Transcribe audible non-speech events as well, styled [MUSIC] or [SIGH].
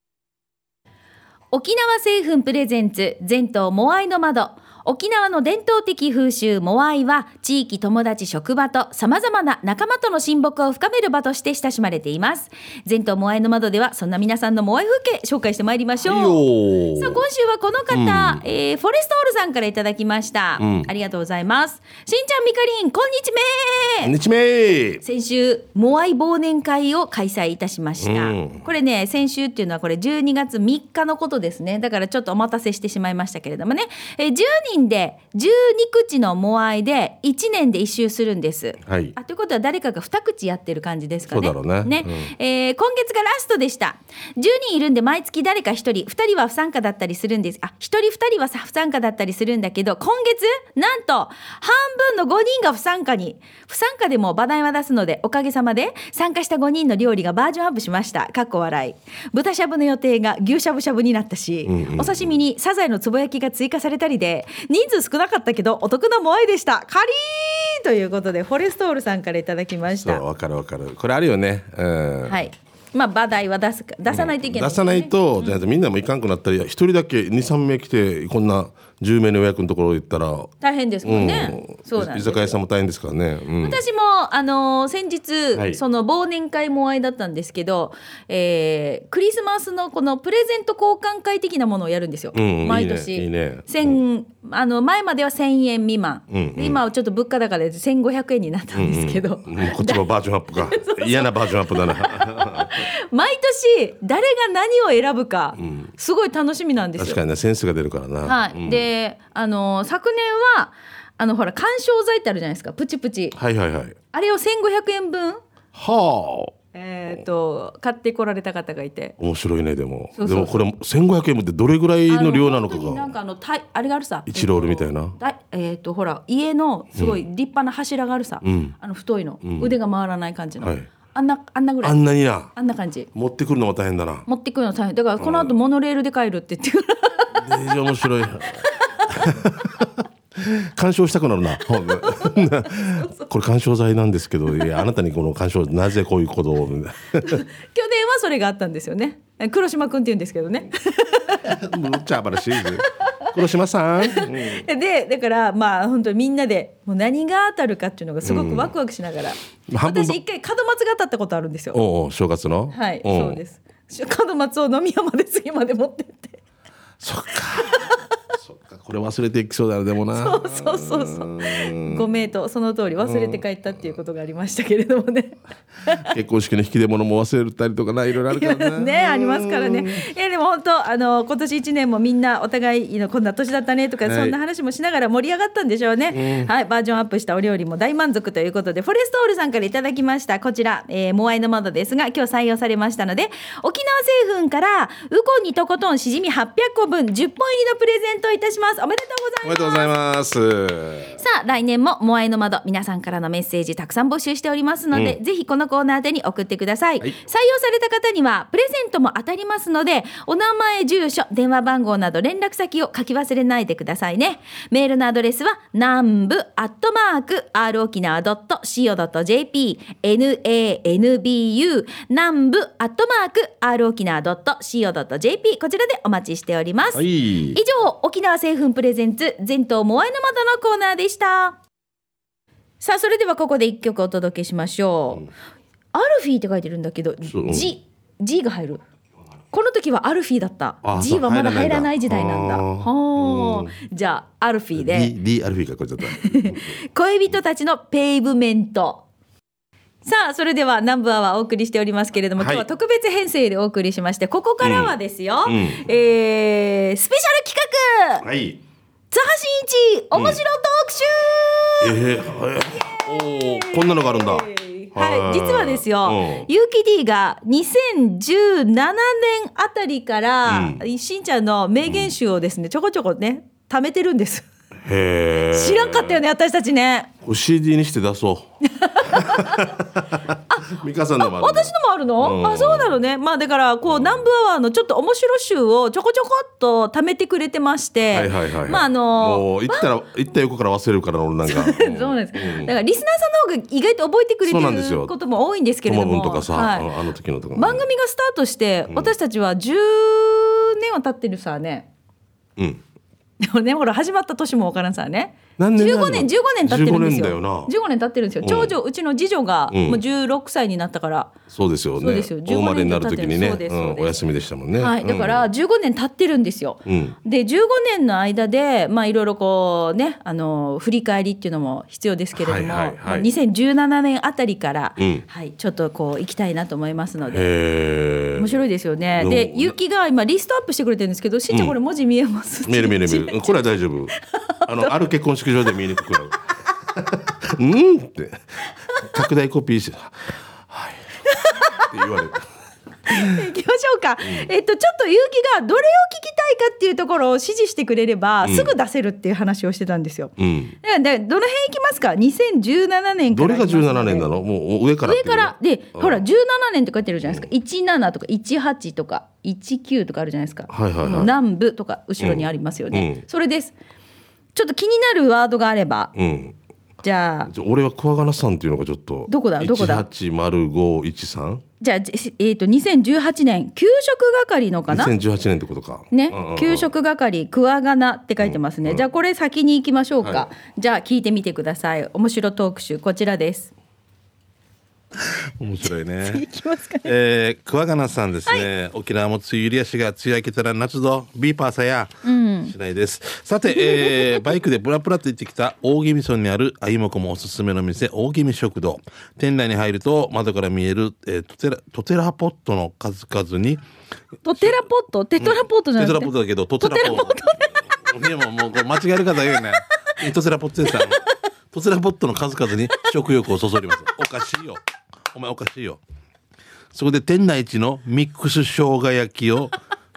沖縄製粉プレゼンツ全島モアイの窓沖縄の伝統的風習モアイは地域友達職場と様々な仲間との親睦を深める場として親しまれています全島モアイの窓ではそんな皆さんのモアイ風景紹介してまいりましょう、はいよさあ今週はこの方、えーフォレストオールさんからいただきました、んありがとうございますしんちゃんみかりんこんにちめ日名先週モアイ忘年会を開催いたしました、うんこれね先週っていうのはこれ12月3日のことですねだからちょっとお待たせしてしまいましたけれどもねえー10人で12口のモアイで1年で1周するんですはいあということは誰かが2口やってる感じですかね。そうだろうねうんえー今月がラストでした。10人いるんで毎月誰か1人、2人は不参加だったりするんです。あ、1人2人はさ不参加だったりするんだけど、今月、なんと、半分の5人が不参加に。不参加でも話題は出すので、おかげさまで、参加した5人の料理がバージョンアップしました。かっこ笑い。豚しゃぶの予定が牛しゃぶしゃぶになったし、お刺身にサザエのつぼ焼きが追加されたりで、人数少なかったけど、お得なモアイでした。カリーンということで、フォレストールさんからいただきましそたう。わかるわかるこれあるよね。うん。はい。まあ、話題は出すか、出さないといけない、出さない。と、じゃあみんなも行かんくなったり一人だけ23名来てこんな10名の予約のところ行ったら、大変ですもんね。うんそうなん居です酒。屋さんも大変ですからね、うん、私も、あのー先日、はいその忘年会もあいだったんですけど、えークリスマスのこのプレゼント交換会的なものをやるんですよ、うんうん毎年いいねいいね千あの前までは1000円未満、うんうんで今はちょっと物価高で1500円になったんですけど、うんこっちもバージョンアップか嫌なバージョンアップだな [LAUGHS] 毎年誰が何を選ぶか、すごい楽しみなんですよ確かにねセンスが出るからな、はい、うんであの昨年はあのほら緩衝材ってあるじゃないですかプチプチはいはいはいあれを1500円分、はあえー、と買ってこられた方がいて面白いねでもそうそうでもこれ1500円分ってどれぐらいの量なのかあ本当になんかがあのたいあれがあるさ一ロールみたいなだいえー、とほら家のすごい立派な柱があるさ、んあの太いの、腕が回らない感じの、はいあんなあんなぐらいああんんなになな感じ持ってくるのも大変だな持ってくるの大変だからこの後モノレールで帰るって言ってくるデージ面白い [LAUGHS] 干渉したくなるなこれ干渉剤なんですけどいやあなたにこの干渉なぜこういうこと [LAUGHS] を去年はそれがあったんですよねえ黒島君って言うんですけどねむっちゃ話しいぜ黒島さん、うんでだからまあ本当にみんなでもう何が当たるかっていうのがすごくワクワクしながら、ん半分私一回門松が当たったことあるんですよおうおう正月のはいおそうですし門松を飲み屋まで次まで持ってってそっかそっかこれ忘れていきそうだなでもなそうそうそうそうご名答その通り忘れて帰ったっていうことがありましたけれどもね結婚式の引き出物も忘れたりとかないろいろあるから [LAUGHS] なねありますからねいやでも本当あの今年一年もみんなお互いのこんな年だったねとか、はいそんな話もしながら盛り上がったんでしょうね、はいバージョンアップしたお料理も大満足ということでフォレストオールさんからいただきましたこちら、えー、モアイの窓ですが今日採用されましたので沖縄製粉からウコンにとことんしじみ800個分10本入りのプレゼントをいたしますおめでとうございますおめでとうございますさあ来年もモアイの窓皆さんからのメッセージたくさん募集しておりますので、ぜひこのコーナー宛てに送ってください、はい採用された方にはプレゼントも当たりますのでお名前住所電話番号など連絡先を書き忘れないでくださいねメールのアドレスは南部アットマーク r 沖縄 .co.jp nanbu 南部アットマーク r 沖縄 .co.jp こちらでお待ちしております、い以上沖縄製粉プレゼンツ全島モアイの窓のコーナーでしたさあそれではここで一曲お届けしましょう、アルフィーって書いてるんだけどそうジジが入るこの時はアルフィーだったあジはまだそ入う入ららなないいんだ時代なんだあーほうじゃあアルフィーで D, D アルフィーかこれちゃった恋人たちのペイブメントさあそれでは南部アワーお送りしておりますけれども、はい今日は特別編成でお送りしましてここからはですよ、うんうんえースペシャル企画、 [LAUGHS] はい津波真一面白トーク集、えー、はいおーこんなのがあるんだはい、実はですよ、うんゆうき D が2017年あたりから、うしんちゃんの名言集をですね、ちょこちょこね、貯めてるんです。へー知らんかったよね、私たちね。これ CD にして出 [LAUGHS] そう。美香さんのもあるんだ私のもあるの、うんあそうなのねまあだからこう、南部アワーのちょっと面白集をちょこちょこっと貯めてくれてまして、はいはいはいはい。まああのもう行ったら行った横から忘れるから俺なん [LAUGHS] か。そうなんです、んだからリスナーさんの方が意外と覚えてくれてそうなんでするよことも多いんですけれトどマブンもとかさ、はいあのあの時のとか。番組がスタートして、私たちは10年は経ってるさね [LAUGHS] うん。でもねほら始まった年もわからんさね何年15年15年経ってるんですよ15年だよな15年経ってるんですよ、うん長女うちの次女がうんもう16歳になったから、そうですよね。そうですよ15大まれになる時にね、そうですうそうですんお休みでしたもんね。はい、だから15年経ってるんですよ、うんで15年の間でまあいろいろこうねあの振り返りっていうのも必要ですけれども、はいはいはい2017年あたりから、うんはい、ちょっとこう行きたいなと思いますのうん。でへえ。面白いですよね。どうで、ゆきが今リストアップしてくれてるんですけど、しんちゃんこれ文字見えます。見える見える見える。これは大丈夫。あのある結婚式場で見にくくなる。 [LAUGHS] うんって拡大コピーして、はい。って言われた。行きましょうか。えっと、ちょっとゆうきがどれを聞きたいかっていうところを指示してくれれば、すぐ出せるっていう話をしてたんですよ。うん。だからで、どの辺行きますか。2017年かどられが行きますので。 17年なのもう上からっ上ていうかのらで、うんほら17年って書いてあるじゃないですか、17とか18とか19とかあるじゃないですか、はいはいはい南部とか後ろにありますよね、うんそれですちょっと気になるワードがあればうんじゃあじゃあ俺はクワガナさんっていうのがちょっとどこだどこだ180513じゃあ、じえっ、と、2018年、給食係のかな。 2018年ってことかねうんうんうん、給食係クワガナって書いてますね。じゃあ、これ先に行きましょうか。はじゃあ、聞いてみてください。面白トーク集、こちらです。面白いねきますか。えー、クワガナさんですね、沖縄も梅雨入りやしが梅雨明けたら夏ぞビーパーさや、しないですさて、 [LAUGHS] えーバイクでブラブラと行ってきた大宜味村にあるあいもこもおすすめの店大宜味食堂店内に入ると窓から見える、えートテラトテラポットの数々にトテラポット、テトラポットじゃテなトくて。ラポットだけど、トテラポット。いやもう、もう、これ間違える方いるよね。トテラポットでさ、トテラポットの数々に食欲をそそります。おかしいよ。お前おかしいよ。そこで店内一のミックス生姜焼きを、